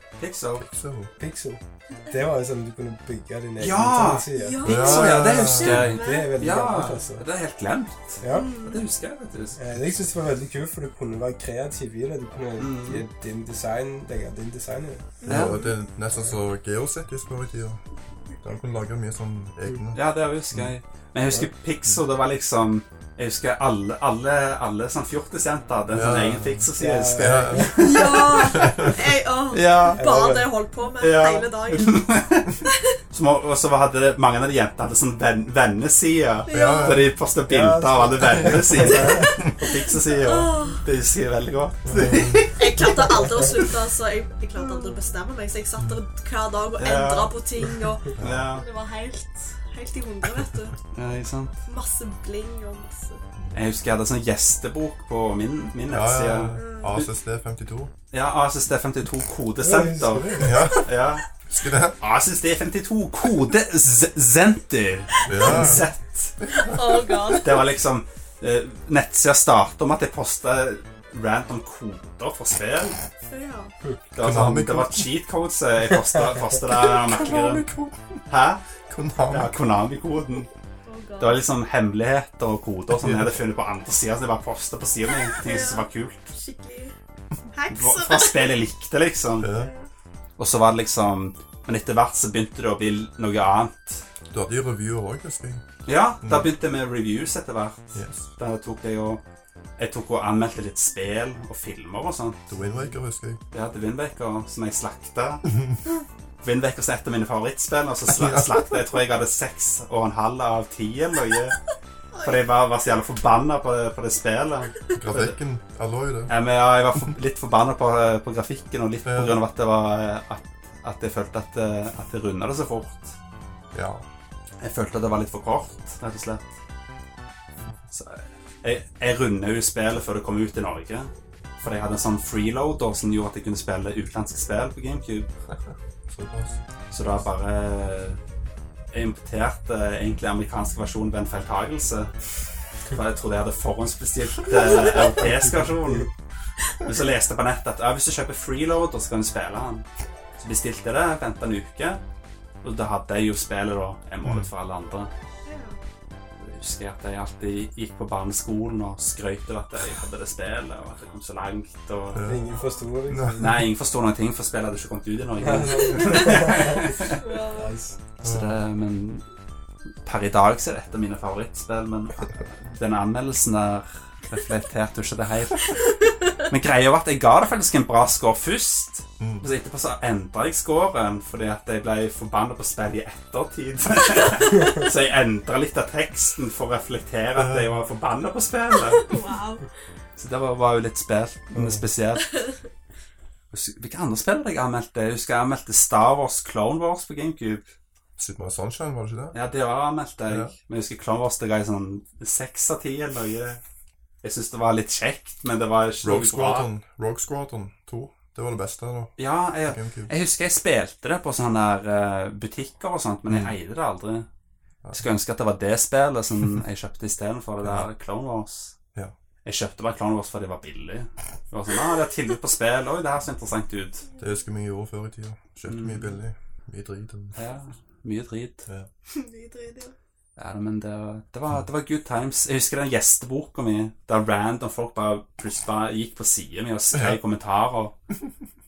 Pixel. Så. Pixo. Det var jo sånn du kunne bygge din egen Ja! internettside. Ja. Pixel, ja, det husker jeg. Det er veldig Ja, gammelt, altså. det er helt glemt. Ja. Det husker jeg, faktisk. Eh, Jeg synes det var veldig kult, for du kunne være kreativ i det. Du kunne Mm. gi din design, legge din design i det. Ja. Ja, det er nesten så geosettisk før i tida. Der kunne lage mye sånn egne Ja, det husker jeg. Men jeg husker Pixo, det var liksom Jeg husker alle, alle, alle sånn fjortisjenter hadde en sånn Ja. egen Pixo-side. Ja. husker Ja, jeg. ja. Ja! Jeg, åh, Ja. bare det jeg holdt på med Ja. hele dagen. Som, og og så hadde det, mange av de jentene hadde sånn ven, venneside. ja. Der de postet bilder Ja. av alle vennene sine på Pixo-sida. Det husker jeg veldig godt. Jeg klarte aldri å slutte, altså. Jeg, jeg klarte aldri å bestemme meg, så jeg satt der hver dag og Ja. endra på ting. og Ja. Det var helt, Helt i hundre, vet du. Ja, ikke sant? Masse bling og masse Jeg husker jeg hadde sånn gjestebok på min, min Ja, ja, nettside. ja. ACSD52. Ja, ASSD52 kodesenter. Ja, Ja. husker det? ASSD52 kodesenter. Ja. Z. Oh god. Det var liksom eh, Nettsida starta med at jeg posta random koder for spill. Ja. Det var, sånn, det var cheat codes jeg posta der. merkeligere. Hæ? Ja, Konami. Konami-koden. Oh god. Det var liksom hemmeligheter og koder som jeg hadde funnet på andre sida. Så jeg bare posta på sida mi ting som var kult. Skikkelig Fra- hacks. Fra spill jeg likte, liksom. Ja. Og så var det liksom Men etter hvert så begynte det å bli noe annet. Du hadde jo reviewer òg, husker jeg. Ja, da begynte jeg med reviews etter hvert. Yes. Da tok jeg og jeg tok og anmeldte litt spill og filmer og sånn. The Windwaker, husker jeg. Jeg hadde Windbaker som jeg slakta. Windbaker som er et av mine favorittspill. Og så sla- slakta jeg tror jeg hadde seks og en halv av ti eller noe. Fordi jeg var, var så jævla forbanna på, det- på det spillet. Grafikken. Alloy, det. Ja, men ja, jeg var for, litt forbanna på, eh, på grafikken, og litt på Ja. grunn av at, det var, eh, at, at jeg følte at, eh, at jeg runda det så fort. Ja. Jeg følte at det var litt for kort, rett og slett. Så eh, jeg, jeg runda jo spillet før det kom ut i Norge. For jeg hadde en sånn freeloader som gjorde at jeg kunne spille utenlandske spill på GameCube. Såpass. Så da bare Jeg importerte egentlig amerikansk versjon ved en feiltagelse. For jeg trodde jeg hadde forhåndsbestilt eh, europeisk versjon. Men så leste jeg på nettet at ja, hvis du kjøper freeloader, så kan du spille han. Så bestilte jeg det, venta en uke, og da hadde jeg jo spillet da, en måned for alle andre. Jeg husker at jeg alltid gikk på barneskolen og skrøt av at jeg hadde det spillet, og at jeg kom så langt. Og... Ingen forsto det. Nei. liksom. Nei, ingen forsto noen ting, for spillet hadde ikke kommet ut i Norge. Nice. Så det, men per i dag så er det et av mine favorittspill, men den anmeldelsen der reflekterte jo ikke det helt. Men greia var at jeg ga det faktisk en bra score først. Mm. Men så etterpå så endra jeg scoren fordi at jeg ble forbanna på spillet i ettertid. så jeg endra litt av teksten for å reflektere at jeg var forbanna på spillet. Wow. Så det var, var jo litt spel, men spesielt. Husk- Hvilke andre spill har jeg anmeldt? Jeg husker jeg anmeldte Star Wars Clone Wars på GameCube. Super Mario Sunshine, var det ikke det? Ja, det var anmeldt jeg. Ja. Men jeg husker Clone Wars det ga jeg sånn seks av ti eller noe. Jeg syns det var litt kjekt, men det var ikke Rogue sånn. noe bra. Squadron. Rogue Squadron 2. Det var det beste, da. Ja, jeg, GameCube. jeg husker jeg spilte det på sånne der eh, butikker og sånt, men Mm. jeg eide det aldri. Jeg skulle ønske at det var det spillet som jeg kjøpte istedenfor det der Clone Wars. Ja. Jeg kjøpte bare Clone Wars fordi det var billig. Det var sånn, ah, det er tilbud på spill. Oi, det her ser interessant ut. Det husker vi gjorde før i tida. Kjøpte Mm. mye billig. Mye drit. og- Ja, mye drit. Mye drit, ja. Ja, men det, det, var, det var good times. Jeg husker den gjesteboka mi, der random folk bare plutselig bare gikk på siden min og skrev kommentarer.